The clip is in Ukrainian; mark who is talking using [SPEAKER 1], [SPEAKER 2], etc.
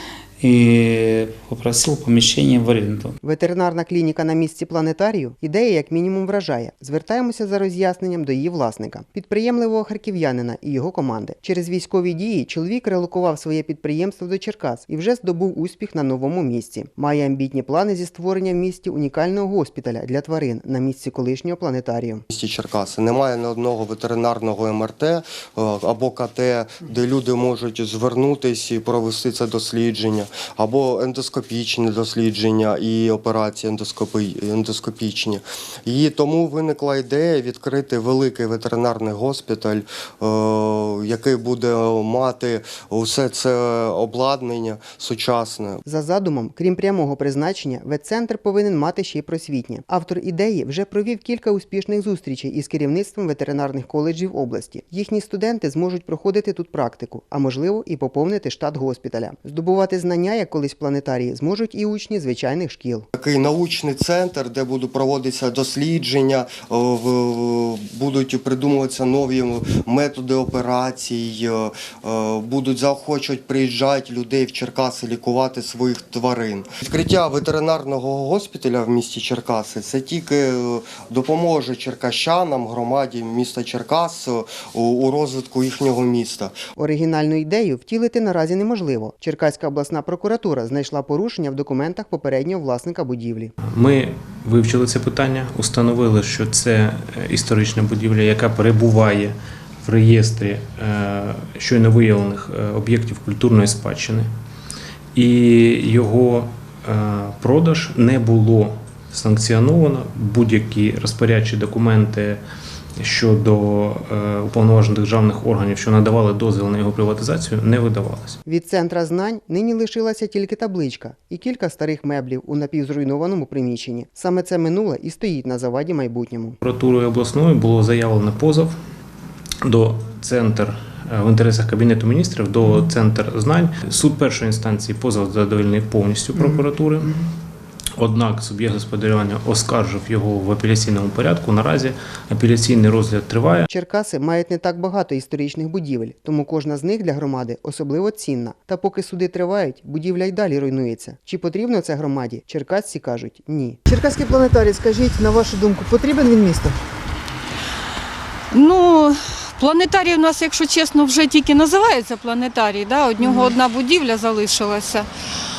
[SPEAKER 1] и попросил помещение в аренду.
[SPEAKER 2] Ветеринарна клініка на місці планетарію ідея як мінімум вражає. Звертаємося за роз'ясненням до її власника, підприємливого харків'янина і його команди. Через військові дії чоловік релокував своє підприємство до Черкас і вже здобув успіх на новому місці. Має амбітні плани зі створення в місті унікального госпіталя для тварин на місці колишнього планетарію.
[SPEAKER 3] місті Черкаси немає ні одного ветеринарного МРТ е, або КТ, де люди можуть звернутися і провести це дослідження, або ендоскопічні дослідження і операції ендоскопічні. І тому виникла ідея відкрити великий ветеринарний госпіталь, е, який буде мати усе це обладнання сучасне.
[SPEAKER 2] За задумом, крім прямого призначення, ветцентр повинен мати ще й просвітнє. Автор ідеї вже провів кілька успішних зустрічей із керівництвом ветеринарних коледжів області. Їхні студенти зможуть проходити тут практику, а можливо і поповнити штат госпіталя. Здобувати знання, як колись планетарії, зможуть і учні звичайних шкіл.
[SPEAKER 3] Такий научний центр, де будуть проводитися дослідження, е, будуть придумуватися нові методи операцій, е, е, будуть заохочувати приїжджати людей в Черкаси лікувати своїх тварин. Відкриття ветеринарного госпіталя в місті Черкаси це тільки допоможе черкащанам, громаді міста Черкас у розвитку їхнього міста.
[SPEAKER 2] Оригінальну ідею втілити наразі неможливо. Черкаська обласна прокуратура знайшла порушення в документах попереднього власника будівлі.
[SPEAKER 4] Ми вивчили це питання, установили, що це е, історична будівля, яка перебуває в реєстрі е, щойно виявлених е, об'єктів культурної спадщини, і його продаж не було санкціоновано. Будь-які розпорядчі документи щодо е, уповноважених державних органів, що надавали дозвіл на його приватизацію, не видавалися.
[SPEAKER 2] Від центра знань нині лишилася тільки табличка і кілька старих меблів у напівзруйнованому приміщенні. Саме це минуле і стоїть на заваді майбутньому.
[SPEAKER 4] Прокуратурою обласною було заявлено позов до центр е, в інтересах Кабінету міністрів до центр знань. Суд першої інстанції позов задовольнив повністю прокуратури. Однак суб'єкт господарювання оскаржив його в апеляційному порядку. Наразі апеляційний розгляд триває.
[SPEAKER 2] Черкаси мають не так багато історичних будівель, тому кожна з них для громади особливо цінна. Та поки суди тривають, будівля й далі руйнується. Чи потрібно це громаді? Черкасці кажуть ні. Черкаський планетарій, скажіть, на вашу думку, потрібен він місту?
[SPEAKER 5] Ну, планетарій у нас, якщо чесно, вже тільки називається планетарій, да? од нього одна будівля залишилася.